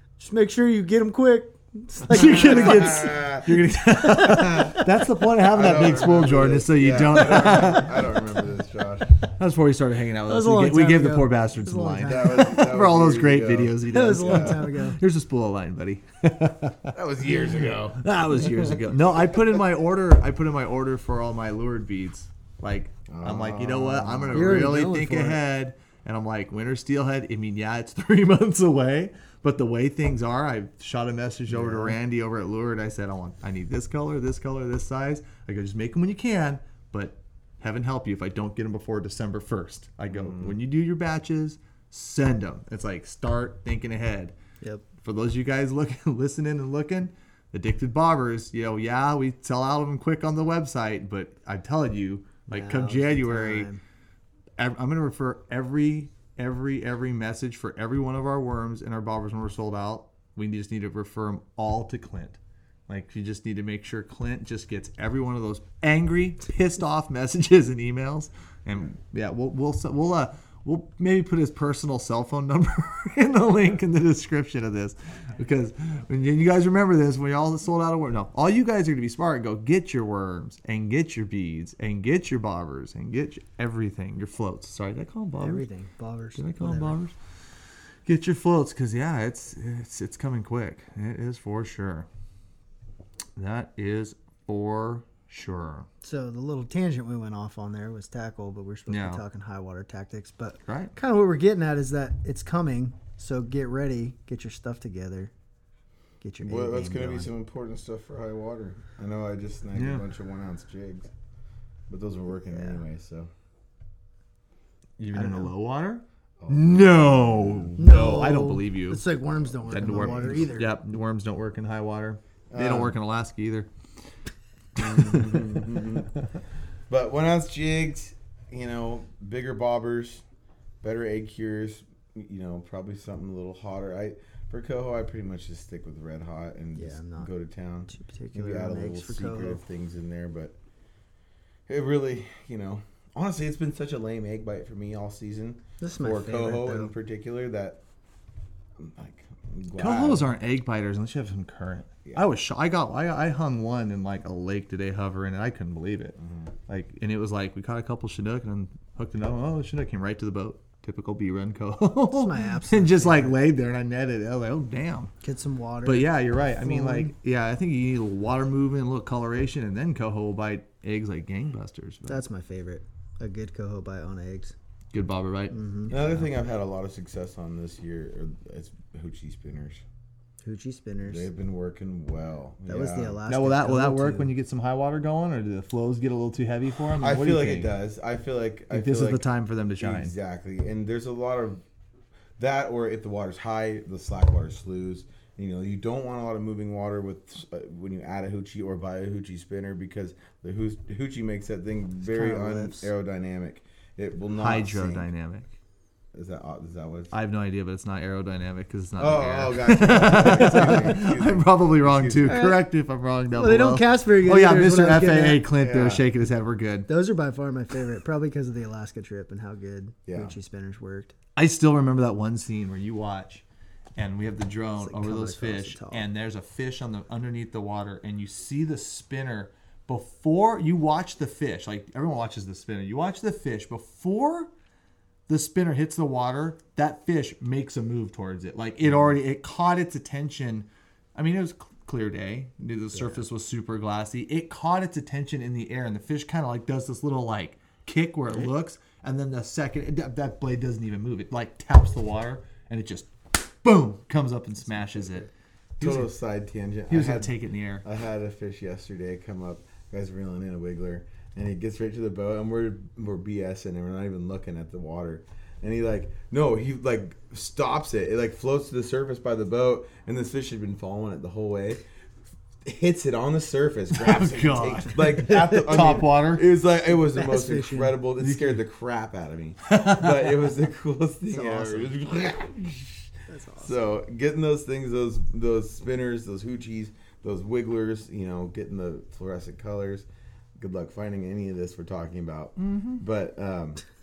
just make sure you get him quick. It's like, You're gonna get. Ah, You're gonna. That's the point of having that I don't big spool, remember Jordan, this. is so you Yeah, don't. That's I don't remember this, Josh. before we started hanging out with That us. was a long We, gave- we time gave the ago. poor That bastards was a long line time That was, that for all was those years great ago. videos he that was does. a long Yeah. time ago. Here's a spool of line, buddy. That was years ago. That was years ago. No, I put in my order. I put in my order for all my lured beads. Like I'm like, you know what? I'm gonna You're really going think for it. ahead. And I'm like, winter steelhead. I mean, yeah, it's three months away, but the way things are, I shot a message over to Randy over at Lured. I said, I want, I need this color, this color, this size. I go, just make them when you can, but heaven help you if I don't get them before December 1st. I go, when you do your batches, send them. It's like start thinking ahead Yep. for those of you guys looking, listening and looking, addicted bobbers, you know, yeah, we sell out of them quick on the website, but I'm telling you, like come Now's the January, time. ev- I'm gonna refer every every every message for every one of our worms and our bobbers when we're sold out. We just need to refer them all to Clint. Like you just need to make sure Clint just gets every one of those angry, pissed off messages and emails. And yeah, we'll we'll s- we'll uh, we'll maybe put his personal cell phone number in the link in the description of this because when you you guys remember this when y'all sold out of worms. No, all you guys are gonna be smart. and Go get your worms and get your beads and get your bobbers and get your- everything. Your floats. Sorry, did I call them bobbers? Everything. Bobbers. Did I call whatever. them bobbers? Get your floats, cause yeah, it's it's it's coming quick. It is for sure. That is for sure. So the little tangent we went off on there was tackle, but we're supposed to Yeah. be talking high water tactics. But Right. kind of what we're getting at is that it's coming. So get ready, get your stuff together, get your. Well, A that's game going to be going. some important stuff for high water. I know I just snagged Yeah. a bunch of one ounce jigs, but those were working anyway, so. Even in the low water? No. No. I don't believe you. It's like worms don't work in the worm- water either. Yep, worms don't work in high water. They don't Um, work in Alaska either. But one ounce jigs, you know, bigger bobbers, better egg cures. You know, probably something a little hotter. I for coho, I pretty much just stick with red hot and Yeah, just I'm not go to town. Too Maybe particular add a on little eggs for secretive coho. things in there, but it really, you know, honestly, it's been such a lame egg bite for me all season. This is my For favorite. coho though. in particular, that I'm like I'm glad. Cohos aren't egg biters unless you have some current. Yeah. I was sho I got I, I hung one in like a lake today hovering and I couldn't believe it. Mm-hmm. Like and it was like we caught a couple chinook and hooked another one. Oh, the chinook came right to the boat. Typical B run coho. my absolute and just like laid there and I netted it. I was like, oh damn. Get some water. But yeah, you're right. I mean Fawn. like yeah, I think you need a little water movement, a little coloration, and then coho will bite eggs like gangbusters. But That's my favorite. A good coho bite on eggs. good bobber bite. Mm-hmm. Another thing I've had a lot of success on this year are, is hoochie spinners. Hoochie spinners. They've been working well. that was the Yeah. Alaska. Now will that will that work go-to. when you get some high water going or do the flows get a little too heavy for them? I feel like it does. I feel like I Like this feel is like the time for them to shine. Exactly. And there's a lot of that, or if the water's high, the slack water sloughs. You know, you don't want a lot of moving water with uh, when you add a hoochie or buy a hoochie spinner because the hoo- hoochie makes that thing very kinda un- lifts. aerodynamic. It will not. Hydrodynamic. Hydrodynamic. Is that is that what? It's- I have no idea, but it's not aerodynamic because it's not. oh, in the air. oh, gotcha. Excuse me. I'm probably wrong too. Correct me if I'm wrong. Down Well, they don't below. cast very good Oh yeah, either, is what Mr. I was getting at. FAA Clint Yeah. there shaking his head. We're good. Those are by far my favorite, probably because of the Alaska trip and how good Yeah. Hoochie spinners worked. I still remember that one scene where you watch, and we have the drone like over coming those across the fish, top. and there's a fish on the underneath the water, and you see the spinner before you watch the fish. Like everyone watches the spinner, you watch the fish before the spinner hits the water. That fish makes a move towards it. Like it already it caught its attention. I mean, it was cl- clear day. The surface was super glassy. It caught its attention in the air, and the fish kind of like does this little like kick where it looks, and then the second that, that blade doesn't even move. It like taps the water, and it just boom comes up and smashes it. He was, Total side tangent. he was I gonna had take it in the air. I had a fish yesterday come up. Guys reeling in a wiggler, and he gets right to the boat, and we're we're BSing, and we're not even looking at the water. And he like no, he like stops it. It like floats to the surface by the boat, and this fish had been following it the whole way. Hits it on the surface, grabs it, and Oh, God. takes, like at the I Top water. It was like it was the Bass most fishing. incredible. It scared the crap out of me, but it was the coolest thing That's ever. That's awesome. So getting those things, those those spinners, those hoochies, those wigglers, you know, getting the fluorescent colors. Good luck finding any of this we're talking about. Mm-hmm. But um,